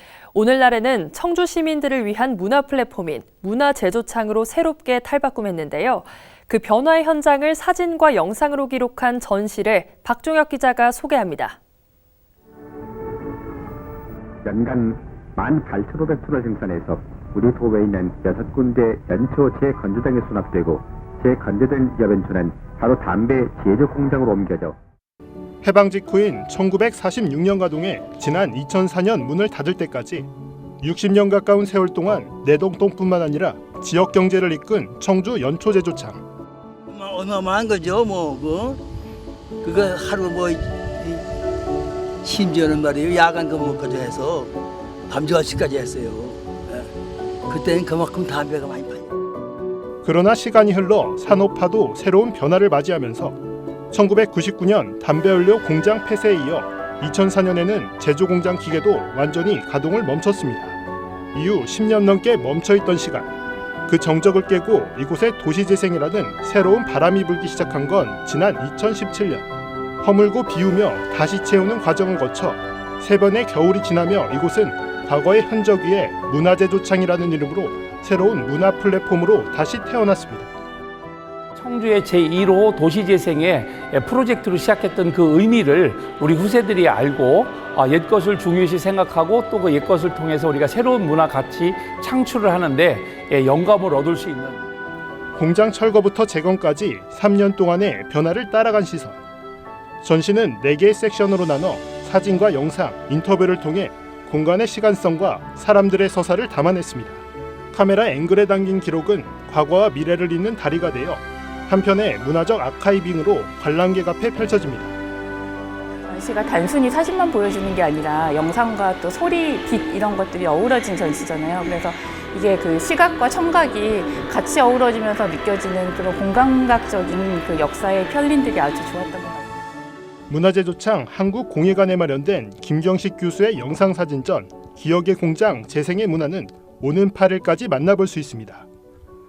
오늘날에는 청주 시민들을 위한 문화 플랫폼인 문화 제조창으로 새롭게 탈바꿈했는데요. 그 변화의 현장을 사진과 영상으로 기록한 전시를 박종혁 기자가 소개합니다. 연간 18,500톤을 생산해서 우리 도에 있는 여섯 군데 연초 재건조장에 수납되고 재건조된 여변초는 바로 담배 제조 공장으로 옮겨져 해방 직후인 1946년 가동해 지난 2004년 문을 닫을 때까지 60년 가까운 세월 동안 내동동뿐만 아니라 지역 경제를 이끈 청주 연초 제조창. 뭐 어마어마한 거죠 뭐 그거 그거 하루 뭐 이- 심지어는 말이에요 야간 근무까지 해서 밤 10시까지 했어요 예. 그때는 그만큼 담배가 많이 그러나 시간이 흘러 산업화도 새로운 변화를 맞이하면서 1999년 담배연료 공장 폐쇄에 이어 2004년에는 제조 공장 기계도 완전히 가동을 멈췄습니다. 이후 10년 넘게 멈춰있던 시간. 그 정적을 깨고 이곳에 도시재생이라는 새로운 바람이 불기 시작한 건 지난 2017년. 허물고 비우며 다시 채우는 과정을 거쳐 세 번의 겨울이 지나며 이곳은 과거의 흔적 위에 문화제조창이라는 이름으로 새로운 문화 플랫폼으로 다시 태어났습니다. 청주의 제1호 도시재생의 프로젝트로 시작했던 그 의미를 우리 후세들이 알고 아, 옛 것을 중요시 생각하고 또 그 옛 것을 통해서 우리가 새로운 문화 가치 창출을 하는데 예, 영감을 얻을 수 있는 공장 철거부터 재건까지 3년 동안의 변화를 따라간 시선. 전시는 4개의 섹션으로 나눠 사진과 영상, 인터뷰를 통해 공간의 시간성과 사람들의 서사를 담아냈습니다. 카메라 앵글에 담긴 기록은 과거와 미래를 잇는 다리가 되어 한편의 문화적 아카이빙으로 관람객 앞에 펼쳐집니다. 전시가 단순히 사진만 보여주는 게 아니라 영상과 또 소리, 빛 이런 것들이 어우러진 전시잖아요. 그래서 이게 그 시각과 청각이 같이 어우러지면서 느껴지는 그런 공감각적인 그 역사의 편린들이 아주 좋았던 것 같아요. 문화제조창 한국공예관에 마련된 김경식 교수의 영상사진전 기억의 공장 재생의 문화는 오는 8일까지 만나볼 수 있습니다.